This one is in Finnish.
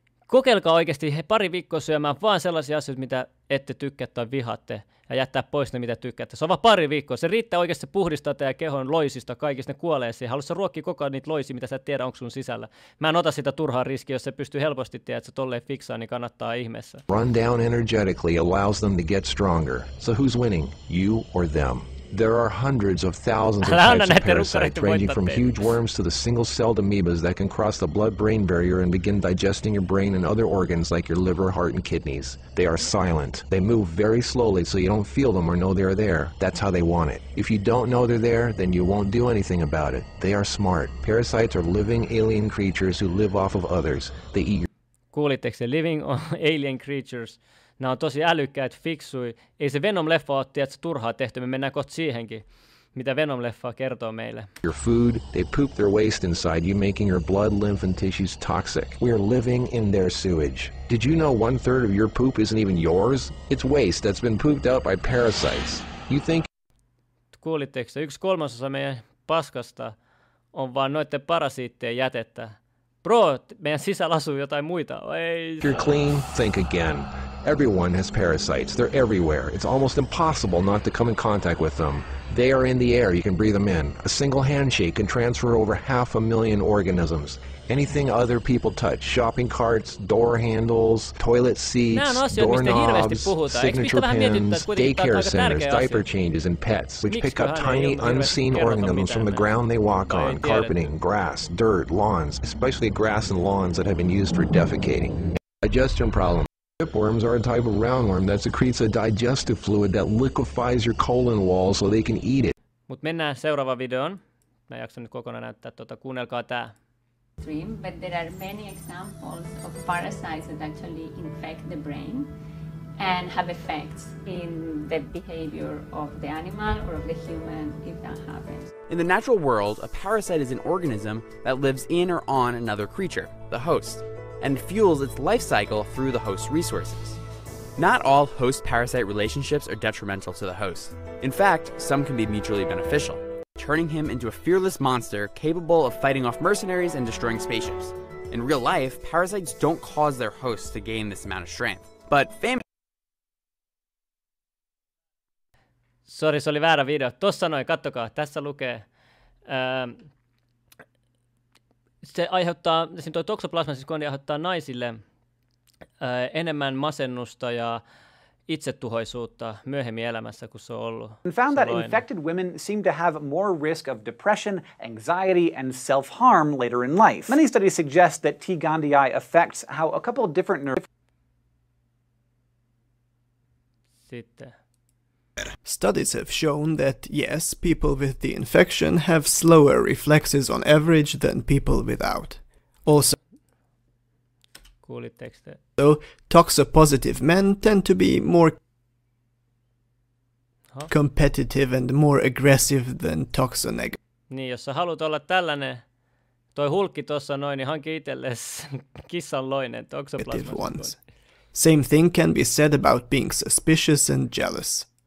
Kokeilkaa oikeasti he pari viikkoa syömään vaan sellaisia asioita, mitä ette tykkää tai vihaatte, ja jättää pois ne, mitä tykkäätte. Se on vaan pari viikkoa. Se riittää oikeasti puhdistaa teidän kehon loisista kaikista, ne kuolee siihen. Haluatko sä ruokkia koko ajan niitä loisia, mitä sä et tiedä, onko sun sisällä. Mä en ota sitä turhaa riskiä, jos se pystyy helposti tiedä, että se tolleen fiksaa, niin kannattaa ihmeessä. run down energetically allows them to get stronger. So who's winning, you or them? There are hundreds of thousands of types of parasites, ranging from huge worms to the single-celled amoebas that can cross the blood-brain barrier and begin digesting your brain and other organs like your liver, heart, and kidneys. They are silent. They move very slowly so you don't feel them or know they're there. That's how they want it. If you don't know they're there, then you won't do anything about it. They are smart. Parasites are living alien creatures who live off of others. They eat your Kuulitteko se Living on Alien Creatures? Nämä on tosi älykkäät, fiksui. Ei se Venom-leffa ole tiedätkö, turhaa tehty, me mennään kohta siihenkin, mitä Venom-leffa kertoo meille. your food, they poop their waste inside you, making your blood, lymph, and tissues toxic. We are living in their sewage. Did you know one third of your poop isn't even yours? It's waste that's been pooped out by parasites. You think Kuulitteko se? Yksi kolmasosa meidän paskasta on vaan noiden parasiittien jätettä. Bro, meidän sisällä asuu jotain muita. Ei. you're clean? Think again. Everyone has parasites. They're everywhere. It's almost impossible not to come in contact with them. They are in the air. You can breathe them in. A single handshake can transfer over half a million organisms. Anything other people touch, shopping carts, door handles, toilet seats, doorknobs, signature pins, daycare centers, diaper changes, and pets, which pick up tiny unseen organisms from the ground they walk on, carpeting, grass, dirt, lawns, especially grass and lawns that have been used for defecating. Digestion problem. Whipworms are a type of roundworm that secretes a digestive fluid that liquefies your colon wall so they can eat it. Mut mennään seuraavaan videoon. Mä en jaksa nyt kokonaan näyttää tota, kuunnelkaa tää. but there are many examples of parasites that actually infect the brain and have effects in the behavior of the animal or of the human if that happens. In the natural world, a parasite is an organism that lives in or on another creature, the host, and fuels its life cycle through the host's resources. Not all host parasite relationships are detrimental to the host. In fact, some can be mutually beneficial turning him into a fearless monster capable of fighting off mercenaries and destroying spaceships. In real life, parasites don't cause their hosts to gain this amount of strength. But famous Sori, se oli väärä video. Tossa noin, kattokaa, tässä lukee. Öö, se aiheuttaa, siinä tuo toksoplasma siis aiheuttaa naisille öö, enemmän masennusta ja itsetuhoisuutta myöhemmin elämässä, kun se on ollut. And found that infected women seem to have more risk of depression, anxiety, and self-harm later in life. Many studies suggest that T. gondii affects how a couple of different nerve Sitten. Studies have shown that yes, people with the infection have slower reflexes on average than people without. Also? So, toxopositive men tend to be more huh? competitive and more aggressive than toxonegative. Niin, jos sä haluat olla tällainen, toi hulkki tuossa noin, niin hanki itsellesi kissanloinen toxoplasma. Same thing can be said about being suspicious and jealous.